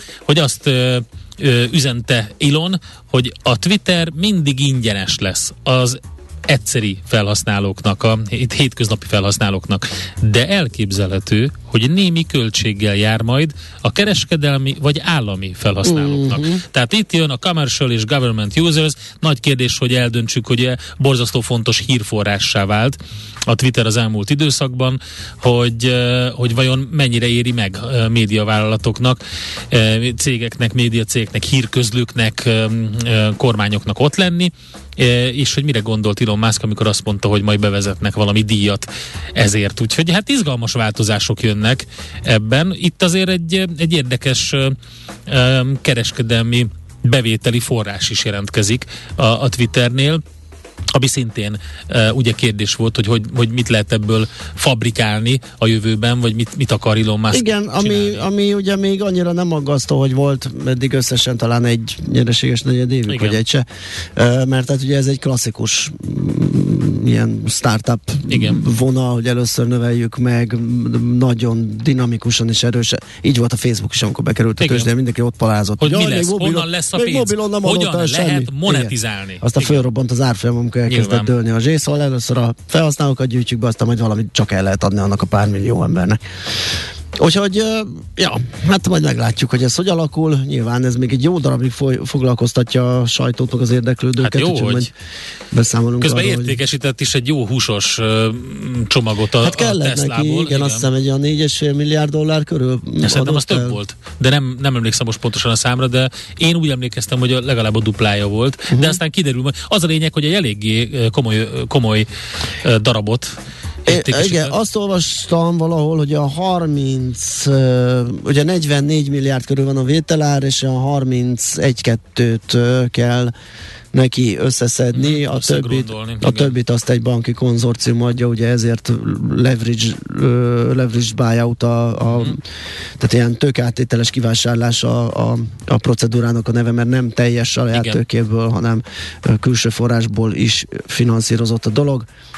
hogy azt üzente Elon, hogy a Twitter mindig ingyenes lesz. Az egyszeri felhasználóknak, a hétköznapi felhasználóknak, de elképzelhető, hogy némi költséggel jár majd a kereskedelmi vagy állami felhasználóknak. Uh-huh. Tehát itt jön a commercial és government users. Nagy kérdés, hogy eldöntsük, hogy borzasztó fontos hírforrássá vált a Twitter az elmúlt időszakban, hogy, hogy vajon mennyire éri meg médiavállalatoknak, cégeknek, médiacégeknek, hírközlőknek, kormányoknak ott lenni, és hogy mire gondolt Elon Musk, amikor azt mondta, hogy majd bevezetnek valami díjat ezért. Úgyhogy hát izgalmas változások jönnek ebben. Itt azért egy, egy érdekes kereskedelmi bevételi forrás is jelentkezik a, a Twitternél ami szintén uh, ugye kérdés volt, hogy, hogy hogy mit lehet ebből fabrikálni a jövőben, vagy mit, mit akar Elon Musk Igen, ami, ami ugye még annyira nem aggasztó, hogy volt eddig összesen talán egy nyereséges negyed évük, Igen. vagy egy se, uh, mert hát ugye ez egy klasszikus mm, ilyen startup Igen. vona, hogy először növeljük meg, nagyon dinamikusan és erősen. Így volt a Facebook is, amikor bekerült a tőzsdén, mindenki ott palázott. Hogy, hogy mi lesz, mobilon, honnan lesz a pénz, mobilon nem hogyan lehet semmi. monetizálni. Igen. Aztán fölrobbant az árfolyam, amikor elkezdett dőlni a zsé, szóval először a felhasználókat gyűjtjük be, aztán majd valamit csak el lehet adni annak a pár millió embernek. Úgyhogy, ja, hát majd meglátjuk, hogy ez hogy alakul. Nyilván ez még egy jó darabig foly, foglalkoztatja a sajtót, meg az érdeklődőket. Hát jó, hogy beszámolunk közben arról, értékesített hogy... is egy jó húsos csomagot a, hát kellett a. Neki, igen, igen, azt hiszem egy a 4,5 milliárd dollár körül. Szerintem az több volt, de nem, nem emlékszem most pontosan a számra, de én úgy emlékeztem, hogy legalább a duplája volt, uh-huh. de mhm. aztán kiderül, az a lényeg, hogy egy eléggé komoly, komoly darabot É, igen, azt olvastam valahol, hogy a 30, ugye 44 milliárd körül van a vételár, és a 31-2-t kell neki összeszedni, hmm, a, többit, a többit azt egy banki konzorcium adja, ugye ezért leverage, leverage buyout, a, a, hmm. tehát ilyen tőkeáttételes kivásárlás a, a, a procedúrának a neve, mert nem teljes saját tőkéből, hanem külső forrásból is finanszírozott a dolog.